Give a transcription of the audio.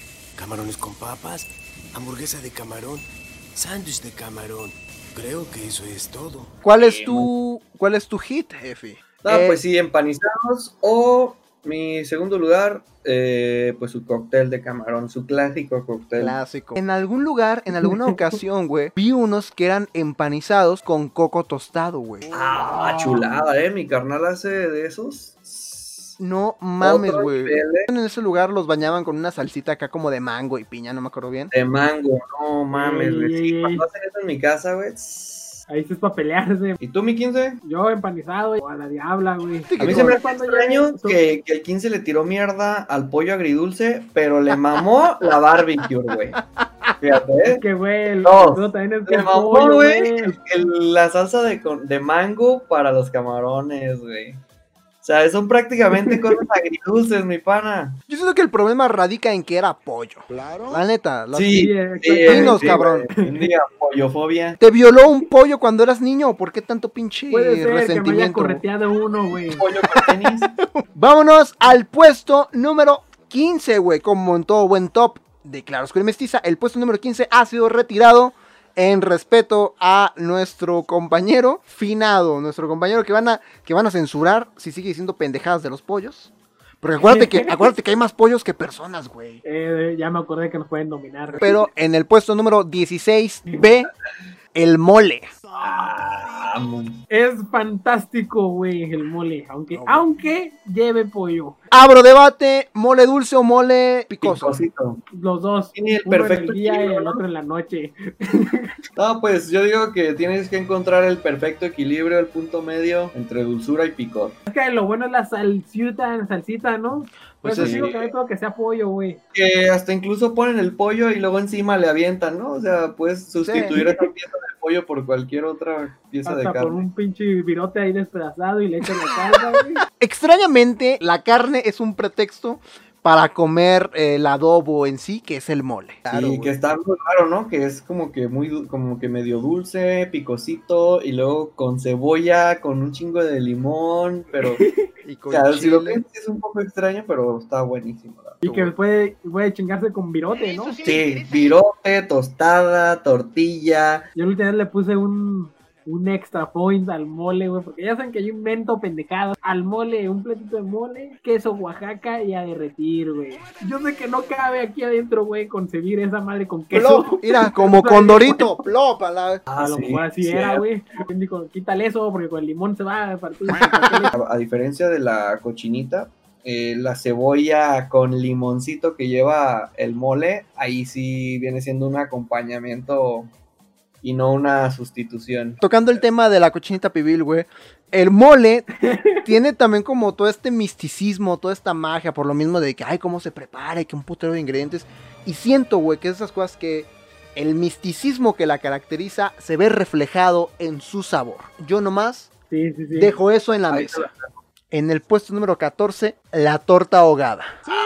camarones con papas, hamburguesa de camarón, sándwich de camarón. Creo que eso es todo. ¿cuál es tu, cuál es tu hit, Efi? No, Eh, pues sí, empanizados. O mi segundo lugar, eh, pues su cóctel de camarón, su clásico cóctel. Clásico. En algún lugar, en alguna ocasión, güey, vi unos que eran empanizados con coco tostado, güey. Ah, chulada, eh. Mi carnal hace de esos. No mames, Otro güey. nivel, eh, En ese lugar los bañaban con una salsita acá como de mango y piña, no me acuerdo bien. De mango, no mames, güey. Ey, Sí, ey, cuando ey. hacen eso en mi casa, güey. tss. Ahí sí es para pelearse. ¿Y tú, mi 15? Yo empanizado, o a la diabla, güey. A A mí Sí, se güey. me hace extraño que, que el 15 le tiró mierda al pollo agridulce, pero le mamó la barbecue, güey. Fíjate, ¿eh? Que, güey, el No. no. también es que Le el mamó, pollo, güey, güey. el- el- la salsa de, con- de mango para los camarones, güey. O sea, son prácticamente cosas agridulces, mi pana. Yo siento que el problema radica en que era pollo. Claro. La neta, la- Sí, Sí, eh, sí, pues, dinos, sí, cabrón. güey. Un día, pollofobia. ¿Te violó un pollo cuando eras niño? ¿Por qué tanto pinche Puede ser que me haya resentimiento? correteado uno, güey. Pollo con tenis. Vámonos al puesto número 15, güey. Como en todo buen top de Claroscuro y Mestiza, el puesto número 15 ha sido retirado en respeto a nuestro compañero finado, nuestro compañero que van a, que van a censurar si sigue diciendo pendejadas de los pollos. Porque acuérdate que, acuérdate que hay más pollos que personas, güey. Eh, ya me acordé que nos pueden dominar. güey. Pero en el puesto número 16B, el mole. Ah, mon- Es fantástico, güey, el mole. Aunque, aunque lleve pollo. Abro debate, mole dulce o mole picoso. picosito. Los dos. Tiene el uno perfecto en el día y equilibrio, el ¿no? otro en la noche. No, pues yo digo que tienes que encontrar el perfecto equilibrio, el punto medio entre dulzura y picor. Es que lo bueno es la salsita, salsita, ¿no? Pues Pues yo sí. digo que no hay todo que sea pollo, güey. Que hasta incluso ponen el pollo y luego encima le avientan, ¿no? O sea, puedes sustituir esa pieza de pollo por cualquier otra pieza de Hasta por carne. un pinche virote ahí despedazado y le echan la salsa, güey. Extrañamente, la carne es un pretexto para comer eh, el adobo en sí, que es el mole. y güey. que está muy raro, ¿no? Que es como que muy du- como que medio dulce, picosito y luego con cebolla, con un chingo de limón, pero Y con o sea, si lo chile. piensas es un poco extraño, pero está buenísimo. la verdad. Y que puede, puede chingarse con virote, ¿no? Sí, virote, tostada, tortilla, Yo la última vez le puse un, un extra point al mole, güey, porque ya saben que yo invento pendejadas. Al mole, un platito de mole, queso Oaxaca y a derretir, güey. Yo sé que no cabe aquí adentro, güey, concebir esa madre con queso. Plop, mira, como condorito, plop, a la- a lo Ah, sí, mejor así sí, era, era. güey. Alguien dijo, quítale eso porque con el limón se va a partir. A, a diferencia de la cochinita, eh, la cebolla con limoncito que lleva el mole, ahí sí viene siendo un acompañamiento y no una sustitución. Tocando el tema de la cochinita pibil, güey. El mole tiene también como todo este misticismo, toda esta magia, por lo mismo de que, ay, cómo se prepara y que un putero de ingredientes. Y siento, güey, que esas cosas que el misticismo que la caracteriza se ve reflejado en su sabor. Yo nomás Sí, sí, sí. Dejo eso en la Ahí mesa. En el puesto número 14, la torta ahogada.